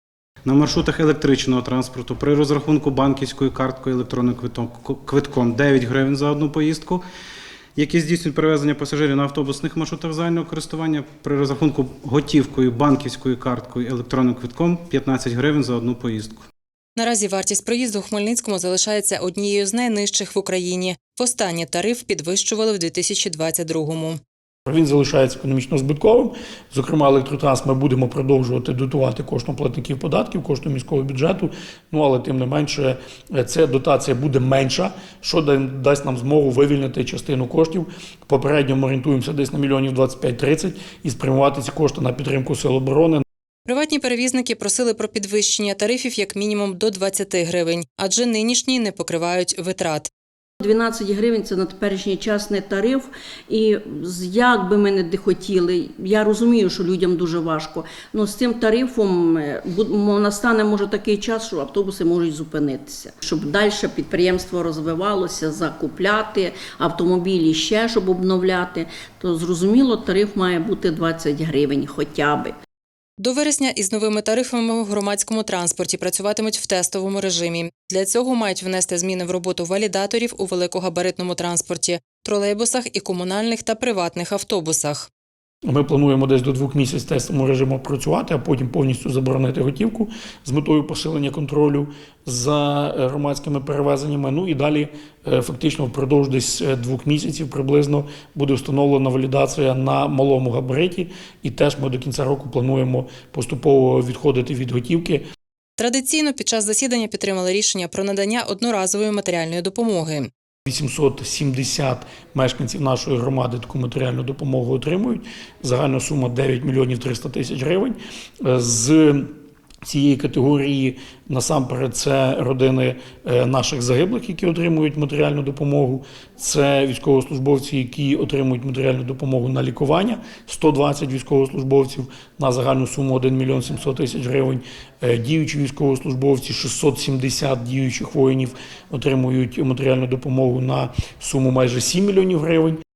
На маршрутах електричного транспорту при розрахунку банківською карткою електронним квитком 9 гривень за одну поїздку, які здійснюють перевезення пасажирів на автобусних маршрутах загального користування, при розрахунку готівкою, банківською карткою, електронним квитком 15 гривень за одну поїздку. Наразі вартість проїзду у Хмельницькому залишається однією з найнижчих в Україні. Востаннє тариф підвищували в 2022-му. Він залишається економічно збитковим. Зокрема, електротранс ми будемо продовжувати дотувати коштом платників податків, коштом міського бюджету. Ну але тим не менше, ця дотація буде менша, що дасть нам змогу вивільнити частину коштів. Попередньо ми орієнтуємося десь на мільйонів 25-30 і спрямувати ці кошти на підтримку сил оборони. Приватні перевізники просили про підвищення тарифів як мінімум до 20 гривень, адже нинішні не покривають витрат. 12 гривень це на теперішній час не тариф. І як би ми не хотіли, я розумію, що людям дуже важко. але з цим тарифом е, настане може такий час, що автобуси можуть зупинитися. Щоб далі підприємство розвивалося, закупляти автомобілі ще, щоб обновляти, то зрозуміло, тариф має бути 20 гривень хоча би. До вересня із новими тарифами в громадському транспорті працюватимуть в тестовому режимі. Для цього мають внести зміни в роботу валідаторів у великогабаритному транспорті, тролейбусах і комунальних та приватних автобусах. Ми плануємо десь до двох місяців в тестовому режиму працювати, а потім повністю заборонити готівку з метою посилення контролю за е, громадськими перевезеннями. Ну і далі е, фактично впродовж десь е, двох місяців приблизно буде встановлена валідація на малому габариті. І теж ми до кінця року плануємо поступово відходити від готівки. Традиційно під час засідання підтримали рішення про надання одноразової матеріальної допомоги. 870 мешканців нашої громади таку матеріальну допомогу отримують. Загальна сума 9 мільйонів 300 тисяч гривень. Е, З цієї категорії насамперед це родини е, наших загиблих, які отримують матеріальну допомогу. Це військовослужбовці, які отримують матеріальну допомогу на лікування. 120 військовослужбовців на загальну суму 1 мільйон 700 тисяч гривень. Е, Діючі військовослужбовці, 670 діючих воїнів отримують матеріальну допомогу на суму майже 7 мільйонів гривень.